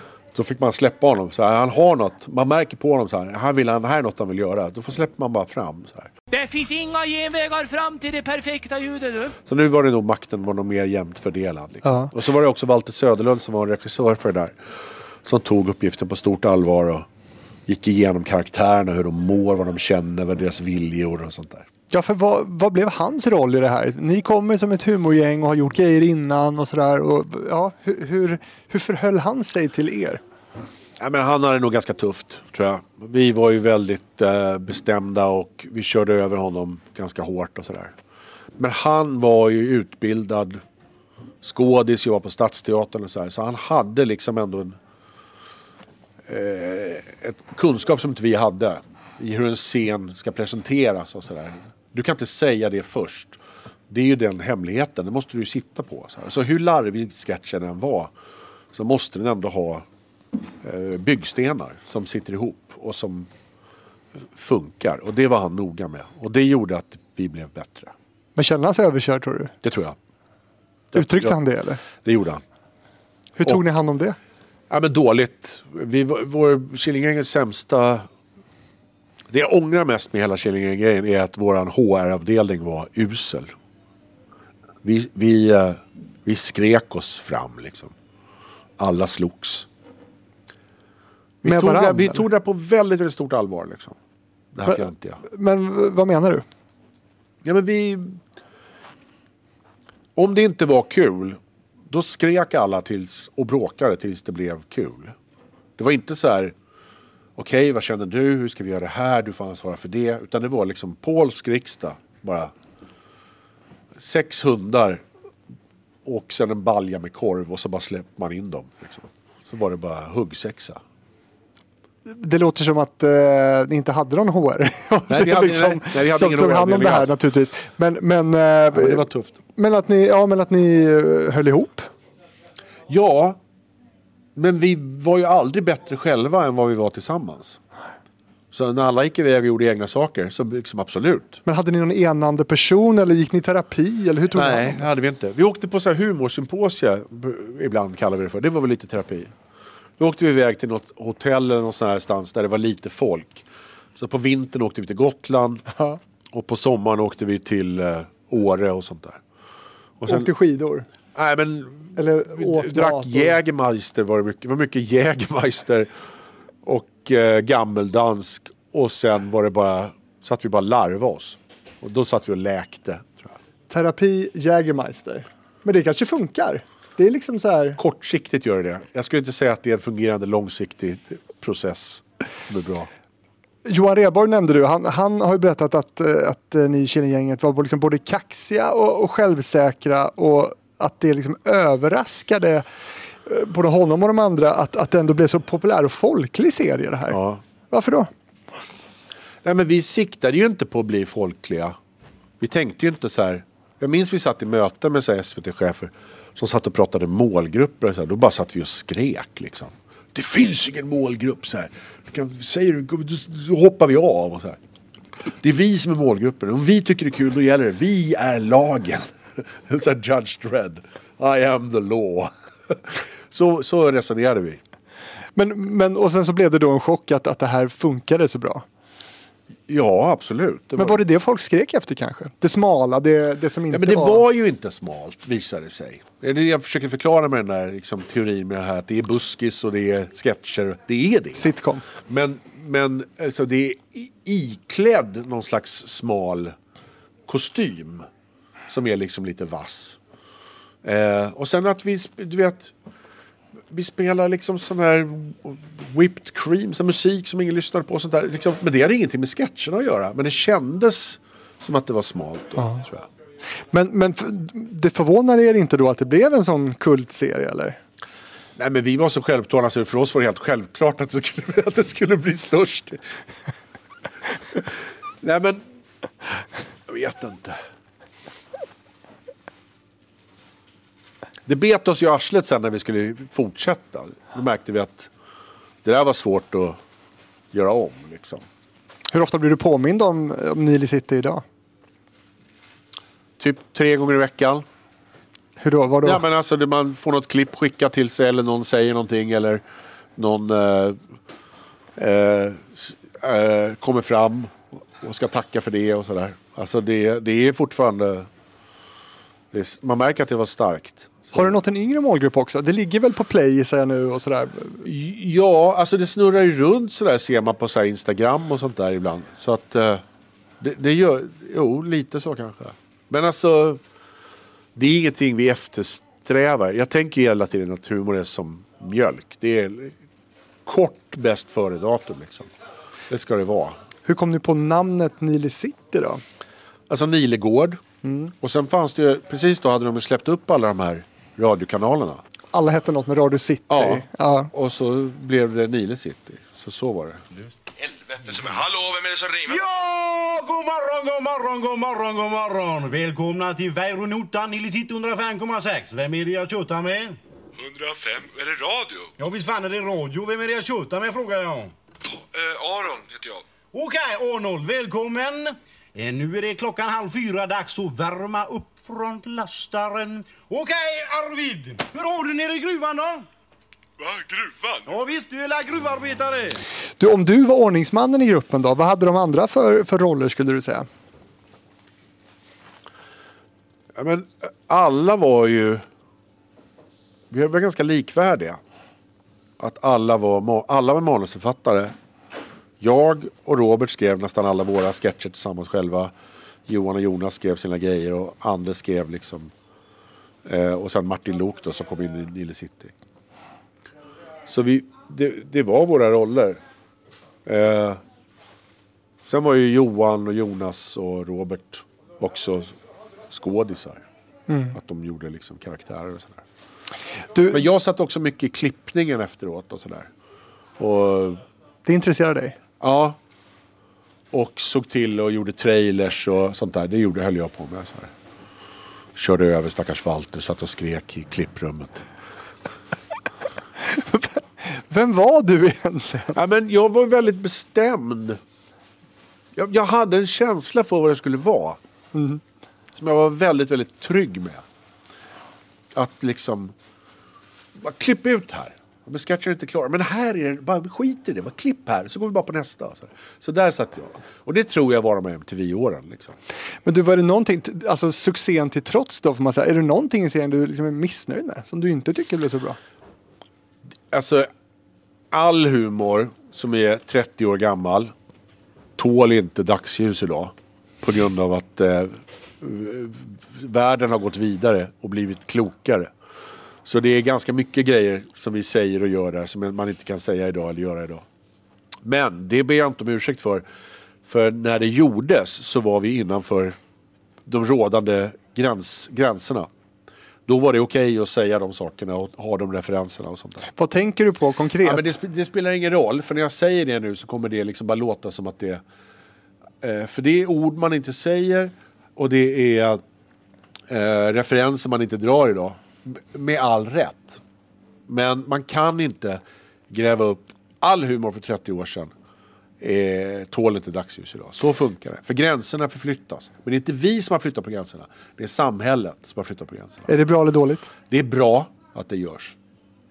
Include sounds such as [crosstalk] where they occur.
Så fick man släppa honom. Så här, han har något. Man märker på honom så här. här vill, han, här är något han vill göra. Då får släpper man bara fram. Så här. Det finns inga genvägar fram till det perfekta ljudet du. Så nu var det nog makten var nog mer jämnt fördelad. Liksom. Ja. Och så var det också Walter Söderlund som var regissör för det där. Som tog uppgiften på stort allvar och gick igenom karaktärerna, hur de mår, vad de känner, vad deras viljor och sånt där. Ja, för vad, vad blev hans roll i det här? Ni kommer som ett humorgäng och har gjort grejer innan och sådär. Ja, hur, hur, hur förhöll han sig till er? Ja, men han hade det nog ganska tufft, tror jag. Vi var ju väldigt eh, bestämda och vi körde över honom ganska hårt och sådär. Men han var ju utbildad skådis, jobbade på Stadsteatern och sådär. Så han hade liksom ändå en eh, ett kunskap som inte vi hade. I hur en scen ska presenteras och sådär. Du kan inte säga det först. Det är ju den hemligheten, det måste du ju sitta på. Så, här. så hur larvig sketchen än var så måste den ändå ha byggstenar som sitter ihop och som funkar. Och det var han noga med. Och det gjorde att vi blev bättre. Men kände han sig överkörd tror du? Det tror jag. Uttryckte ja. han det eller? Det gjorde han. Hur tog Och- ni hand om det? Ja men dåligt. Vi, vår Killinggängens sämsta... Det jag ångrar mest med hela Killinggängen-grejen är att våran HR-avdelning var usel. Vi, vi, eh, vi skrek oss fram liksom. Alla slogs. Vi, Med tog, det, varann, vi tog det på väldigt, väldigt stort allvar liksom. Det här Men- fjantiga. Men v- vad menar du? Ja men vi... Om det inte var kul, då skrek alla tills, och bråkade tills det blev kul. Det var inte så här, okej vad känner du, hur ska vi göra det här, du får ansvara för det. Utan det var liksom polsk riksdag, bara. Sex hundar och sen en balja med korv och så bara släppte man in dem. Liksom. Så var det bara huggsexa. Det låter som att eh, ni inte hade någon HR. Nej, vi hade- [laughs] nej, nej, vi hade som ingen tog hand om det här alls. naturligtvis. Men, men, eh, Ja, men det var tufft. men, att ni, ja, men att ni eh, höll ihop. Ja, men vi var ju aldrig bättre själva än vad vi var tillsammans. Så när alla gick iväg och gjorde egna saker, så liksom absolut. Men hade ni någon enande person eller gick ni i terapi? Eller hur tog Nej, det hade vi inte. Vi åkte på så här humorsymposia, b- ibland kallar vi det för. Det var väl lite terapi. Då åkte vi iväg till något hotell eller någon sån här stans där det var lite folk. Så på vintern åkte vi till Gotland Ja. och på sommaren åkte vi till eh, Åre och sånt där. Och Åkte skidor? Nej men Eller åt drack mat och- Jägermeister var det mycket. Det var mycket Jägermeister och eh, gammeldansk. Och sen var det bara, satt vi bara larva oss. Och då satt vi och läkte. Terapi, Jägermeister. Men det kanske funkar? Det är liksom så här... Kortsiktigt gör det det. Jag skulle inte säga att det är en fungerande långsiktig process som är bra. Johan Rheborg nämnde du. Han, han har ju berättat att, eh, att eh, ni i Killinggänget var liksom både kaxiga och, och självsäkra och att det liksom överraskade eh, både honom och de andra att, att det ändå blev så populär och folklig serie det här. Ja. Varför då? Nej men vi siktade ju inte på att bli folkliga. Vi tänkte ju inte så här. Jag minns vi satt i möten med SVT-chefer som satt och pratade målgrupper. Och så här. Då bara satt vi och skrek liksom. Det finns ingen målgrupp så här. Du kan, säger du, då, då hoppar vi av och så här. Det är vi som är målgruppen. Om vi tycker det är kul då gäller det. Vi är lagen. [laughs] så här Judge Dredd. I am the law. [laughs] så, så resonerade vi. Men, men, och sen så blev det då en chock att, att det här funkade så bra. Ja, absolut. Det Men var det det folk skrek efter kanske? Det smala, det, det som inte Ja, men det var ju inte smalt visade det sig. Jag försöker förklara med den där liksom, teorin med det här att det är buskis och det är sketcher. Det är det. Sitcom. Men, men alltså, det är iklädd någon slags smal kostym. Som är liksom lite vass. Eh, och sen att vi, du vet, vi spelar liksom sån här whipped cream, sån musik som ingen lyssnar på. Sånt där. Liksom, men det hade ingenting med sketcherna att göra. Men det kändes som att det var smalt då, tror jag. Men, men det förvånar er inte då att det blev en sån kultserie eller? Nej men vi var så självtalande så för oss var det helt självklart att det skulle, att det skulle bli störst. [laughs] Nej men, jag vet inte. Det bet oss i arslet sen när vi skulle fortsätta. Då märkte vi att det där var svårt att göra om. Liksom. Hur ofta blir du påmind om, om Nile City idag? Typ tre gånger i veckan. Hur då? Var då? Ja, men alltså, man får något klipp skickat till sig eller någon säger någonting eller någon eh, eh, eh, kommer fram och ska tacka för det och sådär. Alltså det, det är fortfarande... Det är, man märker att det var starkt. Har du nått en yngre målgrupp också? Det ligger väl på play säger jag nu och sådär. Ja, alltså det snurrar ju runt sådär ser man på så Instagram och sånt där ibland. Så att eh, det, det gör, jo lite så kanske. Men alltså, det är ingenting vi eftersträvar. Jag tänker hela tiden att humor är som mjölk. Det är kort bäst före datum liksom. Det ska det vara. Hur kom ni på namnet Nile City då? Alltså Nilegård. Och sen fanns det ju, precis då hade de släppt upp alla de här radiokanalerna. Alla hette något med Radio City. Ja. ja. Och så blev det Nile City. Så så var det. Helvete som är... Hallå, vem är det som ringer? Ja, god morgon, god morgon, god morgon, god morgon. Välkomna till Väronota, Nile City 105,6. Vem är det jag tjötar med? 105. Är det radio? Ja, visst fan är det radio. Vem är det jag tjötar med, frågar jag. Eh, Aron heter jag. Okej, Arnold, välkommen. Eh, Nu är det klockan halv fyra, dags att värma upp frontlastaren. Okej, Arvid, hur har du nere i gruvan då? Va? Gruvan? Ja visst, du är la gruvarbetare. Du, om du var ordningsmannen i gruppen då, vad hade de andra för, för roller skulle du säga? Ja, men alla var ju... Vi var ganska likvärdiga. Att alla var, alla var manusförfattare. Jag och Robert skrev nästan alla våra sketcher tillsammans själva. Johan och Jonas skrev sina grejer och Anders skrev liksom... Eh, och sen Martin Lok då som kom in i Nile City. Så vi, det, det var våra roller. Eh, sen var ju Johan och Jonas och Robert också skådisar. Att de gjorde liksom karaktärer och sådär. Du, Men jag satt också mycket i klippningen efteråt och sådär. Och det intresserar dig? ja. Och såg till och gjorde trailers och sånt där. Det gjorde, höll jag på med. Så här. Körde över stackars Walter, satt och skrek i klipprummet. [laughs] Vem var du egentligen? Ja, men jag var väldigt bestämd. Jag, jag hade en känsla för vad det skulle vara. Som jag var väldigt, väldigt trygg med. Att liksom... Klipp ut här. Men sketchen är inte klar. Men här är det, bara skit i det. Bara klipp här. Så går vi bara på nästa. Så, så där satt jag. Och det tror jag var de här MTV-åren. Liksom. Men du, var det någonting, alltså succén till trots då får man säga, är det någonting i serien du liksom är missnöjd med? Som du inte tycker blev så bra? Alltså, all humor som är 30 år gammal tål inte dagsljus idag. På grund av att eh, världen har gått vidare och blivit klokare. Så det är ganska mycket grejer som vi säger och gör där som man inte kan säga idag eller göra idag. Men det ber jag inte om ursäkt för. För när det gjordes så var vi innanför de rådande gräns, gränserna. Då var det okej att säga de sakerna och ha de referenserna och sånt där. Vad tänker du på konkret? Ja, men det, det spelar ingen roll, för när jag säger det nu så kommer det liksom bara låta som att det... Eh, för det är ord man inte säger och det är eh, referenser man inte drar idag. Med all rätt. Men man kan inte gräva upp all humor för 30 år sedan. Eh, tål inte dagsljus idag. Så funkar det. För gränserna förflyttas. Men det är inte vi som har flyttat på gränserna. Det är samhället som har flyttat på gränserna. Är det bra eller dåligt? Det är bra att det görs.